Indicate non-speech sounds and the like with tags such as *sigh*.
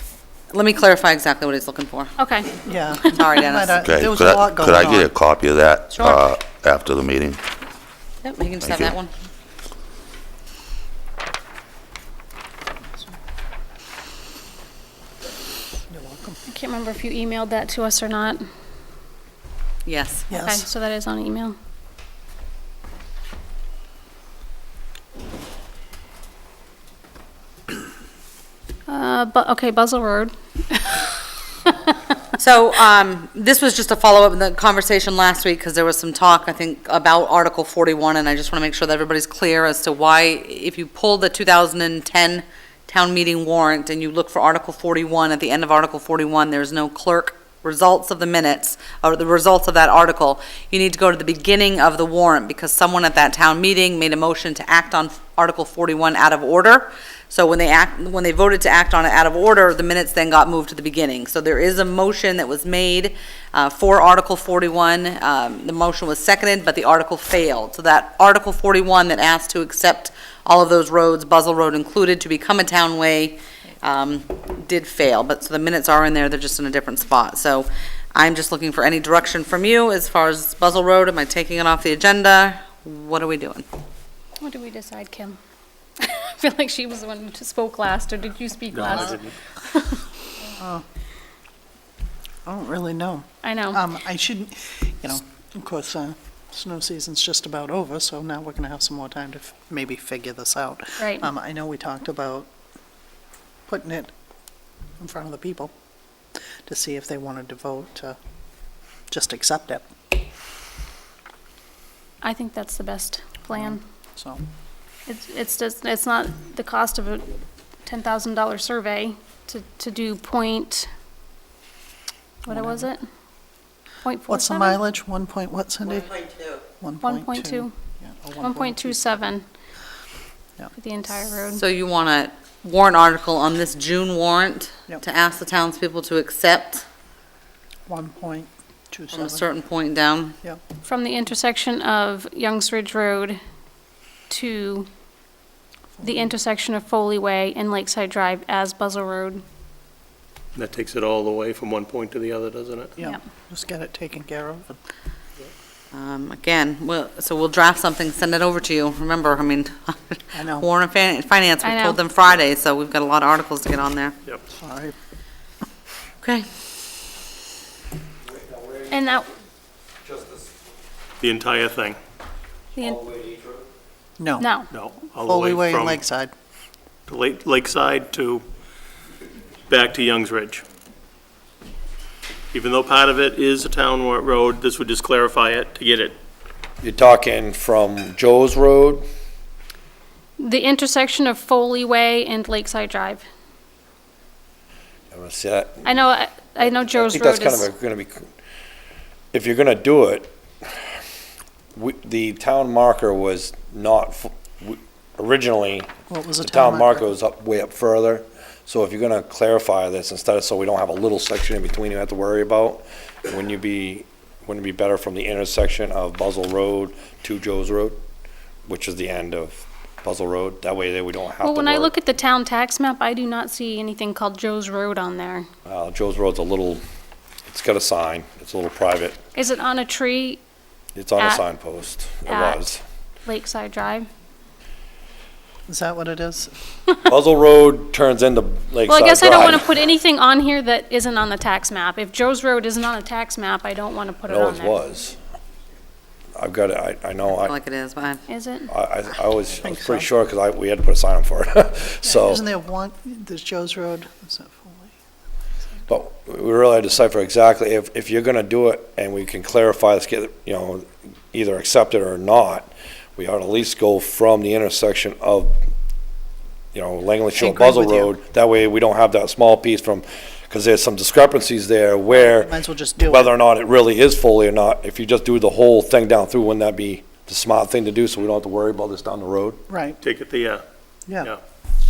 Let me clarify exactly what he's looking for. Okay, Yeah. *laughs* Sorry, But, Dennis. uh, Okay, There was could a I- lot going Could I get a on. copy of that Sure. uh, after the meeting? Yep, you can just have that Thank you. one. I can't remember if you emailed that to us or not. Yes. Okay, Yes. so that is on email. Uh, but, okay, Buzzell Road, So um, this was just a follow-up in the conversation last week, because there was some talk, I think, about Article 41, and I just want to make sure that everybody's clear as to why, if you pull the 2010 town meeting warrant and you look for Article 41, at the end of Article 41, there's no clerk results of the minutes, or the results of that article, you need to go to the beginning of the warrant, because someone at that town meeting made a motion to act on Article 41 out of order. So when they act, when they voted to act on it out of order, the minutes then got moved to the beginning. So there is a motion that was made uh, for Article 41. Um, The motion was seconded, but the article failed. So that Article 41 that asked to accept all of those roads, Buzzell Road included, to become a townway, um, did fail. But, so the minutes are in there, they're just in a different spot. So I'm just looking for any direction from you as far as Buzzell Road. Am I taking it off the agenda? What are we doing? what did we decide, Kim? *laughs* I feel like she was the one who spoke last, or did you speak last? I don't really know. I know, Um, I shouldn't, you know, of course, uh, snow season's just about over, so now we're going to have some more time to f- maybe figure this out. right. Um, I know we talked about putting it in front of the people to see if they wanted to vote to just accept it, I think that's the best plan. so. It's, it's just, it's not the cost of a ten thousand dollar survey to, to do point, what was it? Point four What's the seven? mileage? One point, what, Cindy? One One point two, yeah, or one point two seven. Yeah. For the entire road. So you want a warrant article on this June warrant Yep. to ask the townspeople to accept One point two from a seven. certain point down? From the intersection of Youngs Ridge Road to the intersection of Foley Way and Lakeside Drive as Buzzell Road. That takes it all the way from one point to the other, doesn't it? Yeah, Yeah. just get it taken care of. Um, Again, we'll- so we'll draft something, send it over to you. Remember, I mean, I *laughs* know. Warren and Finance, we I know. told them Friday, so we've got a lot of articles to get on there. Yep. Sorry. Okay. And that, Just this, The entire thing? the, all en- the way to East Road? No. no, No. all the Foley way Way and from Lakeside. Lake- Lakeside to, back to Youngs Ridge. Even though part of it is a town wa- road, this would just clarify it to get it. You're talking from Joe's Road, the intersection of Foley Way and Lakeside Drive. I'm gonna say that. I know, I- I know Joe's I Road think that's kind is, of gonna be, if you're gonna do it, we, the town marker was not, f- we- originally, What was the the town time? marker was up, way up further. So if you're gonna clarify this, instead of, so we don't have a little section in between you have to worry about, wouldn't you be, wouldn't it be better from the intersection of Buzzell Road to Joe's Road, which is the end of Buzzell Road? That way there we don't have to well, worry. when I look at the town tax map, I do not see anything called Joe's Road on there. Uh, Joe's Road's a little, it's got a sign, it's a little private, Is it on a tree, it's on a At- signpost, it at- was. Lakeside Drive? Is that what it is? Buzzell Road turns into Lakeside Drive. Well, I guess I don't want to put anything on here that isn't on the tax map. If Joe's Road isn't on a tax map, I don't want to put It it on always there. was. I've got it, I, I know, I I, like it is, but I- Is it? I, I I was, I think was pretty so. sure, because I, we had to put a sign up for it, *laughs* so. Isn't there one, there's Joe's Road, is that Foley? But we really had to decipher exactly, if, if you're gonna do it, and we can clarify, let's get, you know, either accept it or not, we ought to at least go from the intersection of, you know, Langley Shore, agree Buzzell with you. Road. That way, we don't have that small piece from, because there's some discrepancies there where, Might as well just do it. whether or not it really is fully or not, if you just do the whole thing down through, wouldn't that be the smart thing to do, so we don't have to worry about this down the road? Right, Take it the, uh, yeah. Yeah.